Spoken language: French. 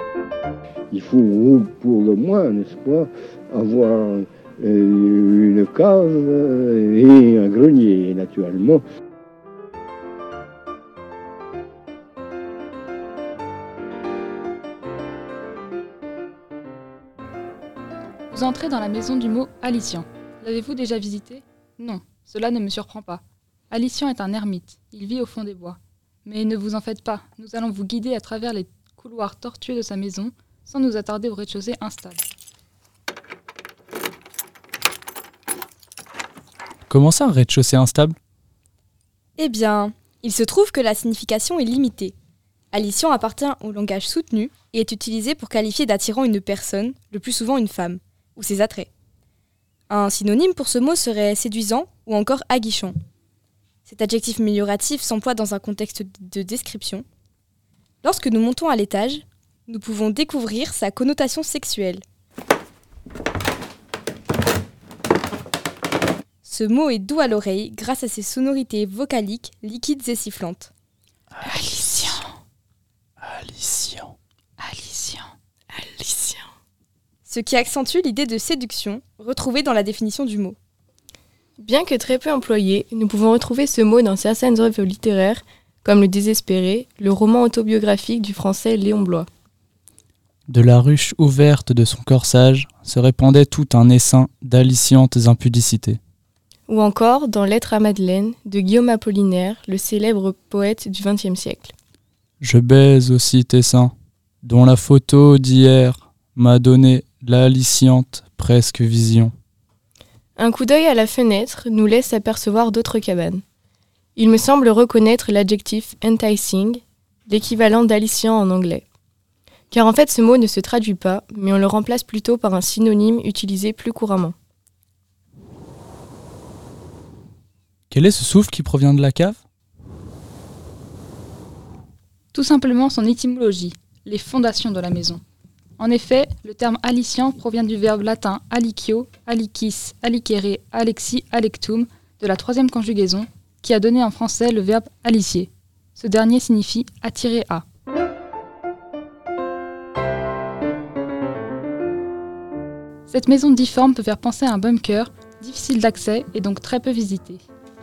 Il faut pour le moins, n'est-ce pas, avoir euh, une cave et un grenier, naturellement. Vous entrez dans la maison du mot Alician. L'avez-vous déjà visité Non, cela ne me surprend pas. Alician est un ermite, il vit au fond des bois. Mais ne vous en faites pas, nous allons vous guider à travers les couloirs tortueux de sa maison, sans nous attarder au rez-de-chaussée instable. Comment ça, un rez-de-chaussée instable? Eh bien, il se trouve que la signification est limitée. Alician appartient au langage soutenu et est utilisé pour qualifier d'attirant une personne, le plus souvent une femme, ou ses attraits. Un synonyme pour ce mot serait séduisant ou encore aguichon. Cet adjectif amélioratif s'emploie dans un contexte de description. Lorsque nous montons à l'étage, nous pouvons découvrir sa connotation sexuelle. Ce mot est doux à l'oreille grâce à ses sonorités vocaliques liquides et sifflantes. Alician. Alician. Alician. Alician. Ce qui accentue l'idée de séduction retrouvée dans la définition du mot. Bien que très peu employé, nous pouvons retrouver ce mot dans certaines œuvres littéraires, comme Le Désespéré, le roman autobiographique du français Léon Blois. De la ruche ouverte de son corsage se répandait tout un essaim d'aliciantes impudicités. Ou encore dans Lettre à Madeleine de Guillaume Apollinaire, le célèbre poète du XXe siècle. Je baise aussi tes seins, dont la photo d'hier m'a donné l'aliciante presque vision. Un coup d'œil à la fenêtre nous laisse apercevoir d'autres cabanes. Il me semble reconnaître l'adjectif enticing, l'équivalent d'aliciant en anglais. Car en fait ce mot ne se traduit pas, mais on le remplace plutôt par un synonyme utilisé plus couramment. Quel est ce souffle qui provient de la cave? Tout simplement son étymologie, les fondations de la maison. En effet, le terme alician provient du verbe latin alicio, alicis, alicere, alexi, alectum, de la troisième conjugaison, qui a donné en français le verbe alicier. Ce dernier signifie attirer à. Cette maison difforme peut faire penser à un bunker, difficile d'accès et donc très peu visité.